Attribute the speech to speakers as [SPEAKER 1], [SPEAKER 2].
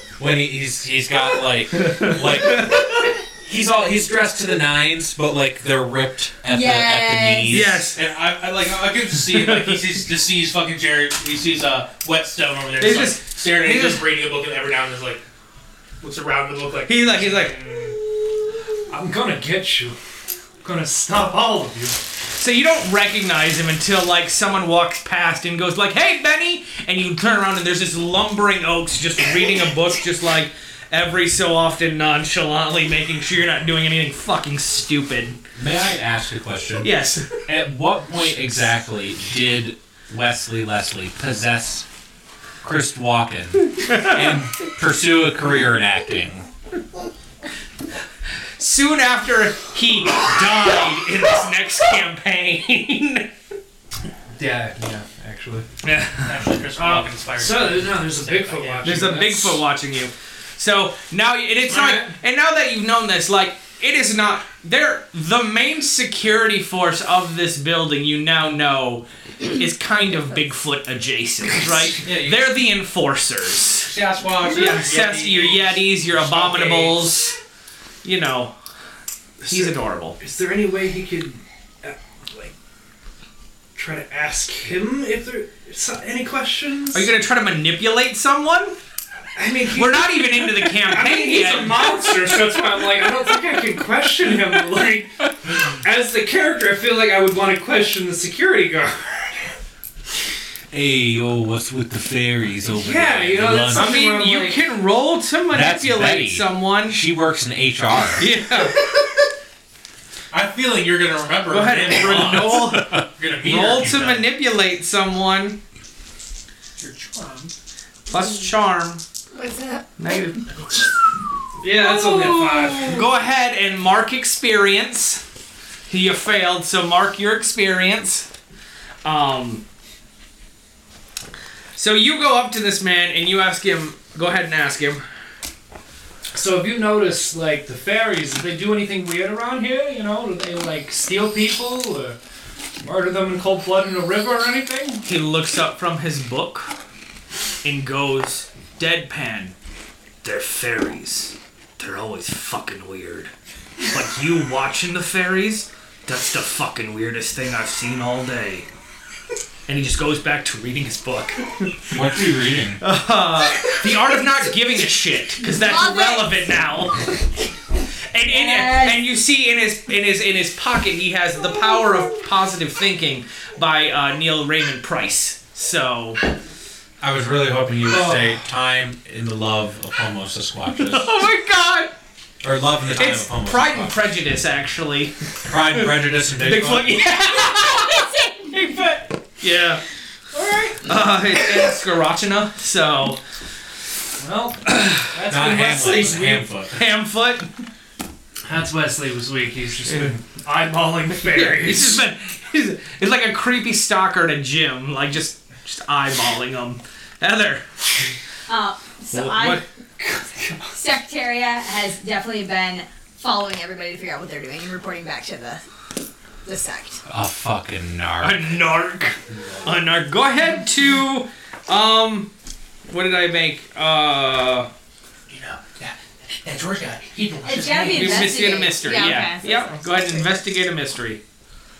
[SPEAKER 1] When he, he's he's got like like he's all he's dressed to the nines, but like they're ripped at the at
[SPEAKER 2] Yes.
[SPEAKER 1] the knees.
[SPEAKER 3] yes.
[SPEAKER 4] And I, I like I can just see like he sees just sees fucking Jerry. He sees uh Whetstone over there.
[SPEAKER 3] He's
[SPEAKER 4] Just, like,
[SPEAKER 3] just-
[SPEAKER 4] staring. at
[SPEAKER 3] he's
[SPEAKER 4] him, just
[SPEAKER 3] just-
[SPEAKER 4] reading a book, and every now and then is like looks around the book like.
[SPEAKER 3] He's like he's like.
[SPEAKER 5] I'm gonna get you. I'm gonna stop all of you.
[SPEAKER 3] So you don't recognize him until like someone walks past and goes like, "Hey, Benny!" and you turn around and there's this lumbering Oaks just reading a book, just like every so often nonchalantly making sure you're not doing anything fucking stupid.
[SPEAKER 1] May I ask a question?
[SPEAKER 3] Yes.
[SPEAKER 1] At what point exactly did Wesley Leslie possess Chris Walken and pursue a career in acting?
[SPEAKER 3] Soon after he died in this next campaign.
[SPEAKER 5] Yeah, yeah, actually.
[SPEAKER 4] Actually, Chris Rock inspired.
[SPEAKER 5] So there's, no, there's a Bigfoot watching.
[SPEAKER 3] There's a
[SPEAKER 5] That's-
[SPEAKER 3] Bigfoot watching you. So now, and it's
[SPEAKER 5] All
[SPEAKER 3] like,
[SPEAKER 5] right.
[SPEAKER 3] and now that you've known this, like, it is not. They're the main security force of this building. You now know is kind of Bigfoot adjacent, right?
[SPEAKER 4] Yeah, you-
[SPEAKER 3] they're the enforcers.
[SPEAKER 4] Sasquatch.
[SPEAKER 3] Yeah, Seth, your Yetis, your abominables. You know, he's adorable.
[SPEAKER 5] Is there any way he could, uh, like, try to ask him if there is any questions?
[SPEAKER 3] Are you gonna try to manipulate someone?
[SPEAKER 5] I mean, he,
[SPEAKER 3] We're not even into the campaign
[SPEAKER 5] he's
[SPEAKER 3] yet.
[SPEAKER 5] a monster, so that's why I'm like, I don't think I can question him. but, Like, as the character, I feel like I would want to question the security guard.
[SPEAKER 1] Hey, yo, what's with the fairies over
[SPEAKER 5] Yeah,
[SPEAKER 1] there?
[SPEAKER 5] you know,
[SPEAKER 1] The
[SPEAKER 5] that's
[SPEAKER 1] lunch-
[SPEAKER 3] I mean, you
[SPEAKER 5] Like-
[SPEAKER 3] can roll to
[SPEAKER 1] Betty.
[SPEAKER 3] manipulate someone.
[SPEAKER 1] She works in HR.
[SPEAKER 3] Yeah.
[SPEAKER 4] I feel like you're gonna remember.
[SPEAKER 3] Go ahead,
[SPEAKER 4] him a lot.
[SPEAKER 3] roll.
[SPEAKER 4] You're gonna meet
[SPEAKER 3] Roll
[SPEAKER 4] her,
[SPEAKER 3] to
[SPEAKER 4] you know.
[SPEAKER 3] manipulate someone.
[SPEAKER 5] Your charm.
[SPEAKER 3] Plus charm.
[SPEAKER 2] What's that?
[SPEAKER 3] Negative.
[SPEAKER 5] Yeah, that's only a five.
[SPEAKER 3] Go ahead and mark experience. You failed, so mark your experience. Um. So you go up to this man and you ask him. Go ahead and ask him.
[SPEAKER 5] So if you notice, like the fairies, if they do anything weird around here, you know, do they like steal people or murder them in cold blood in a river or anything?
[SPEAKER 3] He looks up from his book and goes, Deadpan, they're fairies. They're always fucking weird. Like you watching the fairies, that's the fucking weirdest thing I've seen all day. And he just goes back to reading his book.
[SPEAKER 1] What's he reading?
[SPEAKER 3] The art of not giving a shit, because that's
[SPEAKER 6] Love it.
[SPEAKER 3] relevant now. And, in
[SPEAKER 6] Yes.
[SPEAKER 3] and you see in his in his in his pocket he has the power of positive thinking by uh, Neil Raymond Price. So
[SPEAKER 1] I was really hoping you would say time in the love of homo sasquatches.
[SPEAKER 3] Oh my god!
[SPEAKER 1] or love in the time
[SPEAKER 3] It's
[SPEAKER 1] of homo
[SPEAKER 3] Pride and
[SPEAKER 1] sasquatches.
[SPEAKER 3] Prejudice, actually.
[SPEAKER 1] Pride and Prejudice and Bigfoot.
[SPEAKER 3] Bigfoot, yeah. Yeah. Uh, it's, it's Sriracha, so
[SPEAKER 5] Well, that's
[SPEAKER 1] Not Hamlet,
[SPEAKER 5] been Wesley's
[SPEAKER 1] it's
[SPEAKER 5] week.
[SPEAKER 1] Hamfoot.
[SPEAKER 3] Hamfoot.
[SPEAKER 5] That's Wesley was weak. He's just been eyeballing the fairies.
[SPEAKER 3] He's just been. He's, he's like a creepy stalker at a gym, like just just eyeballing them. Heather,
[SPEAKER 6] Uh, so
[SPEAKER 3] Well,
[SPEAKER 6] I,
[SPEAKER 3] what-
[SPEAKER 6] Secretaria has definitely been following everybody to figure out what they're doing and reporting back to the the sect.
[SPEAKER 3] Oh,
[SPEAKER 1] A fucking
[SPEAKER 3] a
[SPEAKER 1] narc.
[SPEAKER 3] narc, a narc. Go ahead to, um, what did I make? Uh,
[SPEAKER 4] You know, that, that George guy, he can watch
[SPEAKER 6] It's
[SPEAKER 4] this
[SPEAKER 6] gotta
[SPEAKER 4] movie.
[SPEAKER 6] be-
[SPEAKER 3] we investigate a mystery.
[SPEAKER 6] Investigate. Yeah,
[SPEAKER 3] Yeah,
[SPEAKER 6] okay.
[SPEAKER 3] yep. Go ahead and investigate a mystery.